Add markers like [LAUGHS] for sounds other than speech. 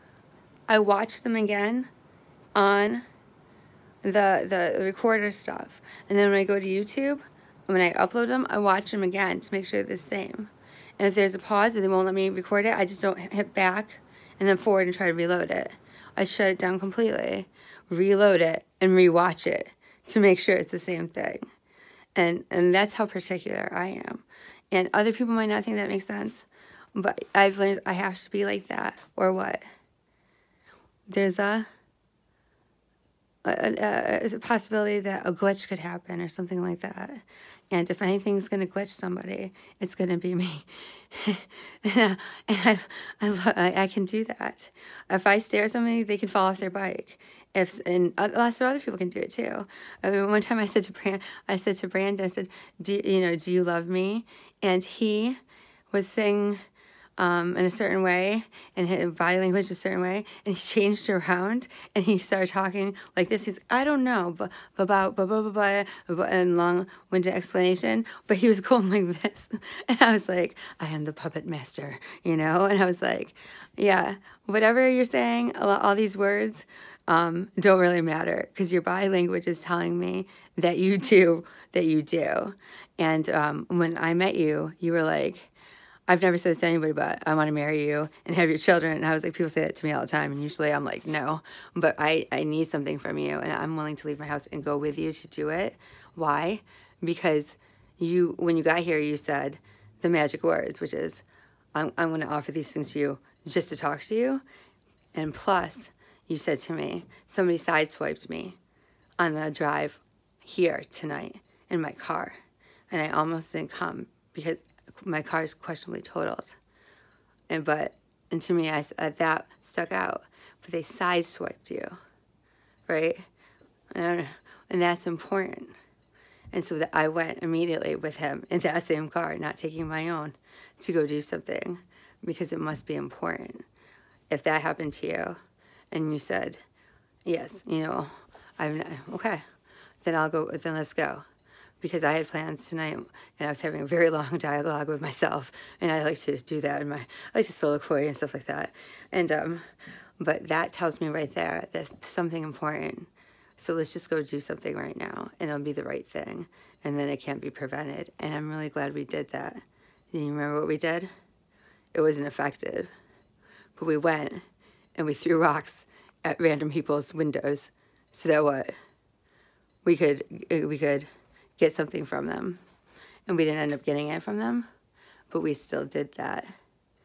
I watch them again on the the recorder stuff. And then when I go to YouTube, when I upload them, I watch them again to make sure they're the same. And if there's a pause or they won't let me record it, I just don't hit back and then forward and try to reload it. I shut it down completely, reload it, and rewatch it to make sure it's the same thing. And and that's how particular I am. And other people might not think that makes sense, but I've learned I have to be like that or what? There's a a, a, a possibility that a glitch could happen or something like that. And if anything's going to glitch somebody, it's going to be me. [LAUGHS] and, I, I, I, can do that. If I stare at somebody, they can fall off their bike. If and lots of other people can do it too. I mean, one time I said to Brand, I said to Brandon, I said, "Do you know? Do you love me?" And he was saying um, in a certain way and his body language a certain way and he changed around and he started talking like this. He's i don't know but about blah, blah, blah, blah, blah, and long-winded explanation. But he was [LAUGHS] going like this. And i was like i am the puppet master you know? And i was like yeah whatever you're saying all these words um, don't really matter because your body language is telling me that you do that you do. And um, when i met you you were like I've never said this to anybody, but I want to marry you and have your children. And I was like, people say that to me all the time. And usually I'm like, no, but I, I need something from you. And I'm willing to leave my house and go with you to do it. Why? Because you, when you got here, you said the magic words, which is, I'm, I'm going to offer these things to you just to talk to you. And plus, you said to me, somebody sideswiped me on the drive here tonight in my car. And I almost didn't come because my car is questionably totaled. And but and to me, I, uh, that stuck out. But they sideswiped you, right? And, and that's important. And so that I went immediately with him in that same car, not taking my own, to go do something because it must be important. If that happened to you, and you said, "Yes, you know, I'm okay," then I'll go. Then let's go because I had plans tonight and I was having a very long [LAUGHS] dialogue with myself and I like to do that in my I like to soliloquy and stuff like that. And um but that tells me right there that something important. So let's just go do something right now and it'll be the right thing and then it can't be prevented. And I'm really glad we did that. Do you remember what we did? It wasn't effective. But we went and we threw rocks at random people's windows. So that what? We could we could get something from them. And we didn't end up getting it from them, but we still did that.